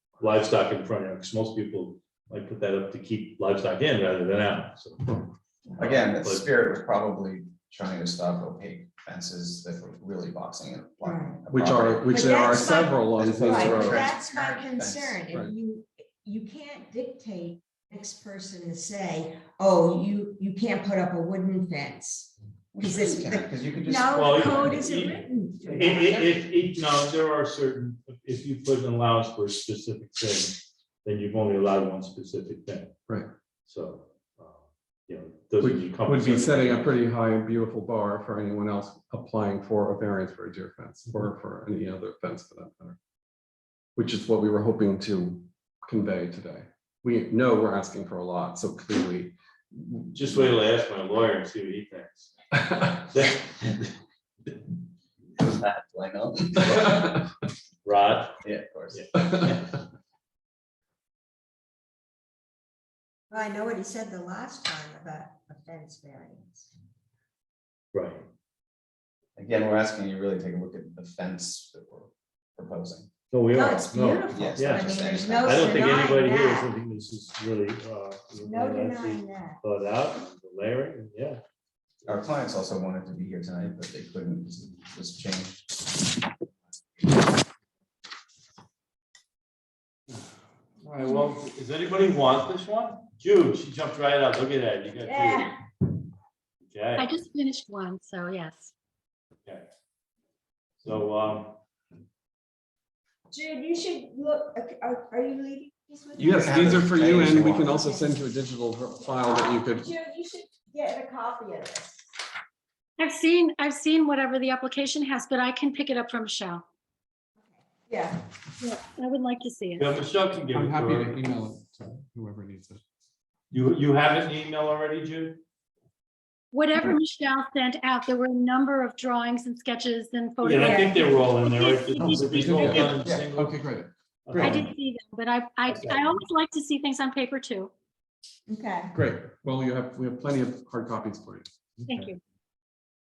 livestock in front of, because most people like put that up to keep livestock in rather than out, so. Again, the But- spirit was probably trying to stop opaque fences that were really boxing and blocking. a Which are, property. which But there are that's my- several on That's Queens my- Right, but Road. that's my Transparent fence, concern. right. If you, you can't dictate next person to say, oh, you, you can't put up a wooden fence. We Is this- really can't, because you could just. No, Well, the code it- isn't it- written. for It, that. it, it, it, no, there are certain, if you put an allowance for a specific thing, then you've only allowed one specific thing. Right. So, uh, you know, doesn't. Would be setting a pretty high and beautiful bar for anyone else applying for a variance for a deer fence or for any other fence for that matter. Which is what we were hoping to convey today. We know we're asking for a lot, so clearly. Just wait till I ask my lawyer and see what he thinks. That- That, do I know. Rod? Yeah, of course. Yeah. Well, I know what he said the last time about a fence variance. Right. Again, we're asking you really take a look at the fence that we're proposing. No, we No, are. it's No, beautiful. Yes. Yeah. I mean, there's no I don't think anybody denying here is that. thinking this is really, uh, No really denying that. thought out, the layering, yeah. Our clients also wanted to be here tonight, but they couldn't, because it was changed. All right, well, does anybody want this one? Jude, she jumped right out. Look at that. You got two. Yeah, Okay. I just finished one, so yes. So, um, Jude, you should look, are, are you leaving? these with me? Yes, these are for you and we can also send you a digital file that you could. Jude, you should get a copy of this. I've seen, I've seen whatever the application has, but I can pick it up from Michelle. Yeah. I would like to see it. yeah, Michelle can give it I'm to happy to her. email it to whoever needs it. You, you have it in email already, Jude? Whatever Michelle sent out, there were a number of drawings and sketches and Yeah, and I photographs. think they were all in there. right? Yeah. Did these all done in Yeah, single- Uh, okay, great. I Okay. did see them, but I, I, I always like to see things on paper too. Okay. Great. Well, you have, we have plenty of hard copies for you. Thank you.